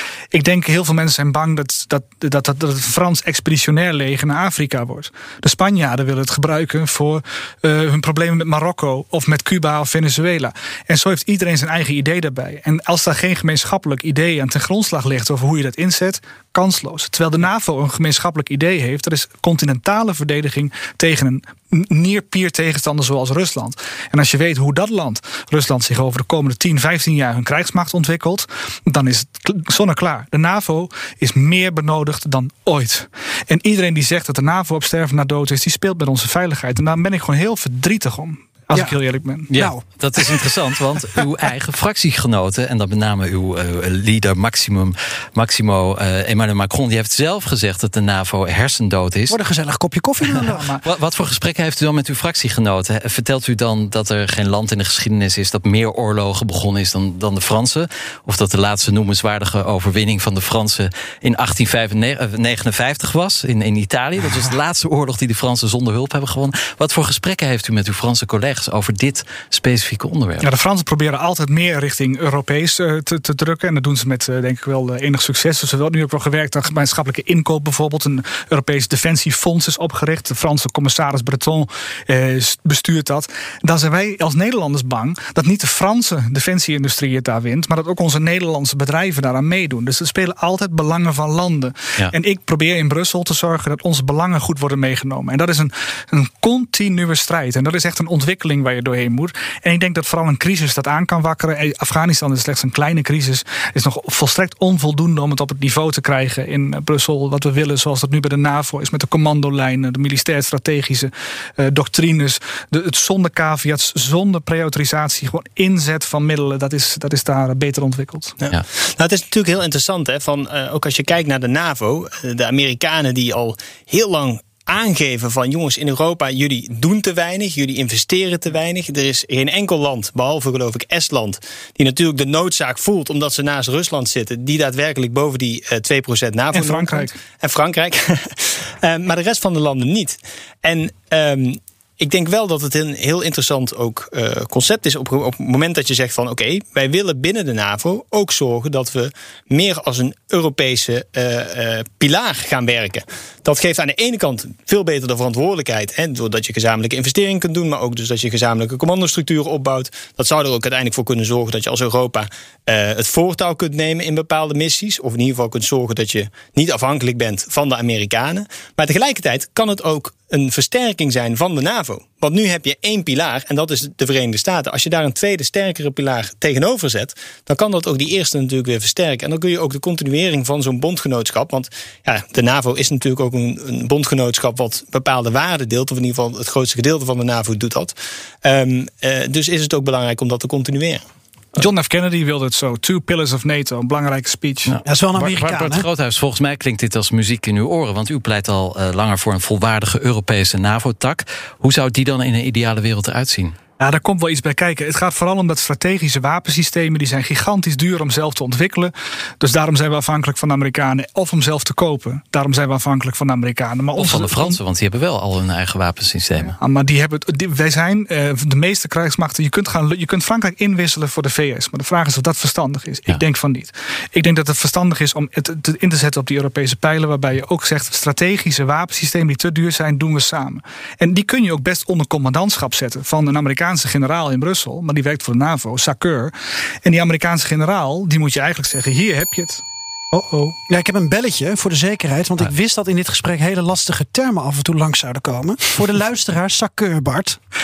Ik denk heel veel mensen zijn bang dat, dat, dat, dat, het Frans expeditionair leger naar Afrika wordt. De Spanjaarden willen het gebruiken voor uh, hun problemen met Marokko of met Cuba of Venezuela. En zo heeft iedereen zijn eigen idee daarbij. En als daar geen gemeenschappelijk idee aan ten grondslag ligt over hoe je dat inzet, kansloos. Terwijl de NAVO een gemeenschappelijk idee heeft, dat is continentale verdediging tegen een nierpier tegenstander zoals Rusland. En als je weet hoe dat land, Rusland, zich over de komende 10, 15 jaar hun krijgsmacht ontwikkelt, dan is het zonneklaar. De NAVO is meer benodigd dan ooit. En iedereen die zegt dat de NAVO op sterven na dood is, die speelt met onze veiligheid. En daar ben ik gewoon heel verdrietig om. Als ik heel eerlijk ben. Ja, nou. dat is interessant, want uw eigen fractiegenoten, en dat met name uw uh, leader Maximum, Maximo uh, Emmanuel Macron, die heeft zelf gezegd dat de NAVO hersendood is. Wordt een gezellig kopje koffie dan. wat, wat, voor gesprekken heeft u dan met uw fractiegenoten? Vertelt u dan dat er geen land in de geschiedenis is dat meer oorlogen begonnen is dan, dan de Fransen? Of dat de laatste noemenswaardige overwinning van de Fransen in 1859 was in, in Italië? Dat was de laatste oorlog die de Fransen zonder hulp hebben gewonnen. Wat voor gesprekken heeft u met uw Franse collega's? Over dit specifieke onderwerp. Ja, de Fransen proberen altijd meer richting Europees eh, te, te drukken. En dat doen ze met, eh, denk ik wel, eh, enig succes. Dus er wordt nu ook wel gewerkt aan gemeenschappelijke inkoop bijvoorbeeld. Een Europees defensiefonds is opgericht. De Franse commissaris Breton eh, bestuurt dat. Dan zijn wij als Nederlanders bang dat niet de Franse defensieindustrie het daar wint, maar dat ook onze Nederlandse bedrijven daaraan meedoen. Dus er spelen altijd belangen van landen. Ja. En ik probeer in Brussel te zorgen dat onze belangen goed worden meegenomen. En dat is een, een continue strijd. En dat is echt een ontwikkeling waar je doorheen moet. En ik denk dat vooral een crisis dat aan kan wakkeren. En Afghanistan is slechts een kleine crisis. is nog volstrekt onvoldoende om het op het niveau te krijgen in Brussel. Wat we willen, zoals dat nu bij de NAVO is met de commandolijnen, de militair-strategische eh, doctrines. De, het zonder caveats, zonder preautorisatie, gewoon inzet van middelen. Dat is, dat is daar beter ontwikkeld. Ja. Nou, het is natuurlijk heel interessant, hè, van, eh, ook als je kijkt naar de NAVO, eh, de Amerikanen die al heel lang aangeven van jongens in Europa, jullie doen te weinig, jullie investeren te weinig. Er is geen enkel land, behalve geloof ik Estland, die natuurlijk de noodzaak voelt omdat ze naast Rusland zitten, die daadwerkelijk boven die eh, 2% NAVO En Frankrijk. En Frankrijk. Eh, maar de rest van de landen niet. En ehm, ik denk wel dat het een heel interessant ook eh, concept is op, het moment dat je zegt van oké, wij willen binnen de NAVO ook zorgen dat we meer als een Europese eh, eh, pilaar gaan werken. Dat geeft aan de ene kant veel beter de verantwoordelijkheid, hè, doordat je gezamenlijke investeringen kunt doen, maar ook dus dat je gezamenlijke commandostructuren opbouwt. Dat zou er ook uiteindelijk voor kunnen zorgen dat je als Europa het voortouw kunt nemen in bepaalde missies, of in ieder geval kunt zorgen dat je niet afhankelijk bent van de Amerikanen. Maar tegelijkertijd kan het ook een versterking zijn van de NAVO. Want nu heb je één pilaar en dat is de Verenigde Staten. Als je daar een tweede sterkere pilaar tegenover zet, dan kan dat ook die eerste natuurlijk weer versterken. En dan kun je ook de continuering van zo'n bondgenootschap. Want ja, de NAVO is natuurlijk ook een, een bondgenootschap wat bepaalde waarden deelt. Of in ieder geval het grootste gedeelte van de NAVO doet dat. Um, uh, dus is het ook belangrijk om dat te continueren. John F. Kennedy wilde het zo. Two Pillars of NATO, een belangrijke speech. Ja, dat is wel een Amerikaan. Bart Groothuis, volgens mij klinkt dit als muziek in uw oren. Want u pleit al uh, langer voor een volwaardige Europese NAVO-tak. Hoe zou die dan in een ideale wereld eruit zien? Ja, daar komt wel iets bij kijken. Het gaat vooral om dat strategische wapensystemen. Die zijn gigantisch duur om zelf te ontwikkelen. Dus daarom zijn we afhankelijk van de Amerikanen. Of om zelf te kopen. Daarom zijn we afhankelijk van de Amerikanen. Maar of van de Fransen, want die hebben wel al hun eigen wapensystemen. Ja, maar die hebben, die, wij zijn uh, de meeste krijgsmachten. Je kunt, gaan, je kunt Frankrijk inwisselen voor de VS. Maar de vraag is of dat verstandig is. Ja. Ik denk van niet. Ik denk dat het verstandig is om het te, in te zetten op die Europese pijlen. Waarbij je ook zegt, strategische wapensystemen die te duur zijn, doen we samen. En die kun je ook best onder commandantschap zetten van een Amerikaanse generaal in Brussel, maar die werkt voor de NAVO, Sakur. En die Amerikaanse generaal, die moet je eigenlijk zeggen: hier heb je het. Oh oh. Ja, ik heb een belletje voor de zekerheid. Want ik wist dat in dit gesprek hele lastige termen af en toe langs zouden komen. Voor de luisteraar, Sakur Bart.